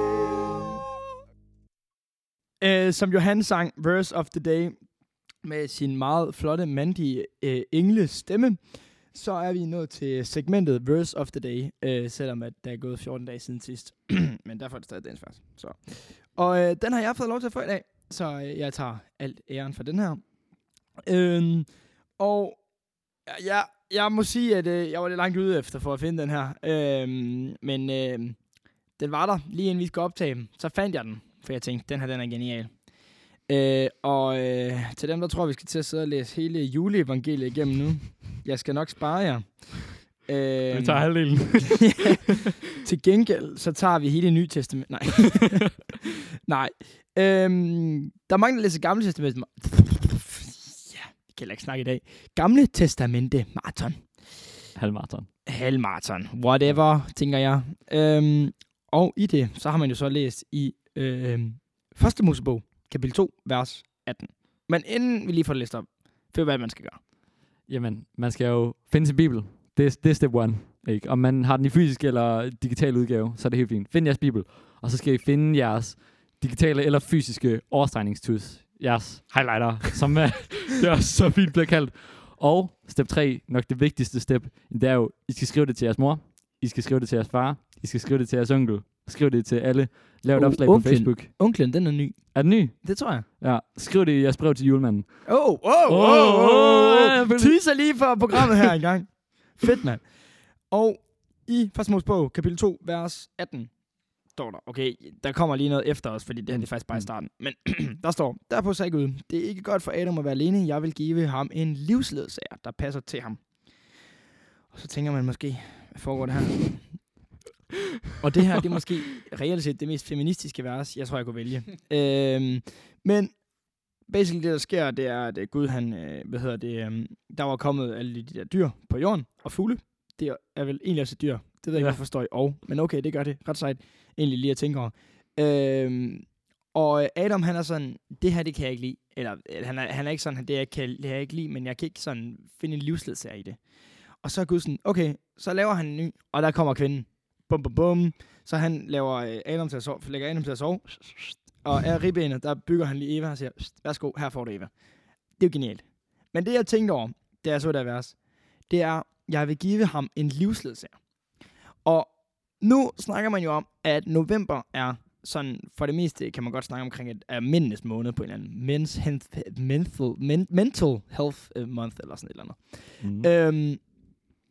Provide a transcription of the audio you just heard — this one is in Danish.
Øh, som Johan sang Verse of the Day med sin meget flotte, mandige øh, engle stemme, så er vi nået til segmentet Verse of the Day, øh, selvom at der er gået 14 dage siden sidst. Men derfor er det stadig dagens først. Så. Og øh, den har jeg fået lov til at få i dag, så øh, jeg tager alt æren for den her. Øhm, og ja, jeg må sige, at øh, jeg var lidt langt ude efter for at finde den her. Øhm, men øh, den var der, lige inden vi skulle optage den. Så fandt jeg den, for jeg tænkte, den her den er genial. Øh, og øh, til dem, der tror, vi skal til at sidde og læse hele juleevangeliet igennem nu. Jeg skal nok spare jer. Øh, Vi tager halvdelen. til gengæld, så tager vi hele Nye Testament. Nej. Nej. Øhm, der er mange, der læser Gamle Testament. Ja, vi kan ikke snakke i dag. Gamle Testamente Marathon. Halvmarathon. Halvmarathon. Whatever, tænker jeg. Øhm, og i det, så har man jo så læst i øhm, første Mosebog, kapitel 2, vers 18. Men inden vi lige får det læst op, for hvad man skal gøre. Jamen, man skal jo finde sin bibel. Det er, det er step one. Ikke? Om man har den i fysisk eller digital udgave, så er det helt fint. Find jeres bibel, og så skal I finde jeres digitale eller fysiske overstregningstus. Jeres highlighter, som er, øh, det er så fint bliver kaldt. Og step 3, nok det vigtigste step, det er jo, I skal skrive det til jeres mor, I skal skrive det til jeres far, I skal skrive det til jeres onkel, skriv det til alle, lav et Oh, opslag på onklen. Facebook. Onklen, den er ny. Er den ny? Det tror jeg. Ja, skriv det i jeres brev til julemanden. Oh, oh, oh, oh, ja, oh. Teaser lige for programmet her engang. Fedt, mand. Og i første Mosebog, kapitel 2, vers 18, står der, okay, der kommer lige noget efter os, fordi det her det er faktisk bare i starten. Men der står, derpå sagde Gud, det er ikke godt for Adam at være alene, jeg vil give ham en livsledsager, der passer til ham. Og så tænker man måske, hvad foregår det her? Og det her, det er måske reelt set det mest feministiske vers, jeg tror, jeg kunne vælge. øhm, men basically det, der sker, det er, at øh, Gud, han, øh, hvad hedder det, øh, der var kommet alle de der dyr på jorden, og fugle, det er vel egentlig også et dyr. Det ved jeg ikke, Ja. hvorfor står i og, men okay, det gør det. Ret sejt, egentlig lige at tænke over. Øhm, og øh, Adam, han er sådan, det her, det kan jeg ikke lide. Eller, øh, han er, han er ikke sådan, det, jeg kan, det jeg ikke lide, men jeg kan ikke sådan finde en livsledsager i det. Og så er Gud sådan, okay, så laver han en ny, og der kommer kvinden. Bum, bum, bum. Så han laver øh, Adam til at sove, lægger Adam til at sove. Og af ribbenet, der bygger han lige Eva og siger, "Pst, værsgo, her får du Eva. Det er jo genialt. Men det, jeg tænkte over, det er så der vers, det er, jeg vil give ham en livsledsager. Og nu snakker man jo om, at november er sådan, for det meste kan man godt snakke omkring, at er mændenes måned på en eller anden. Men's health, mental, men, mental health øh, month, eller sådan et eller andet. Mm. Øhm,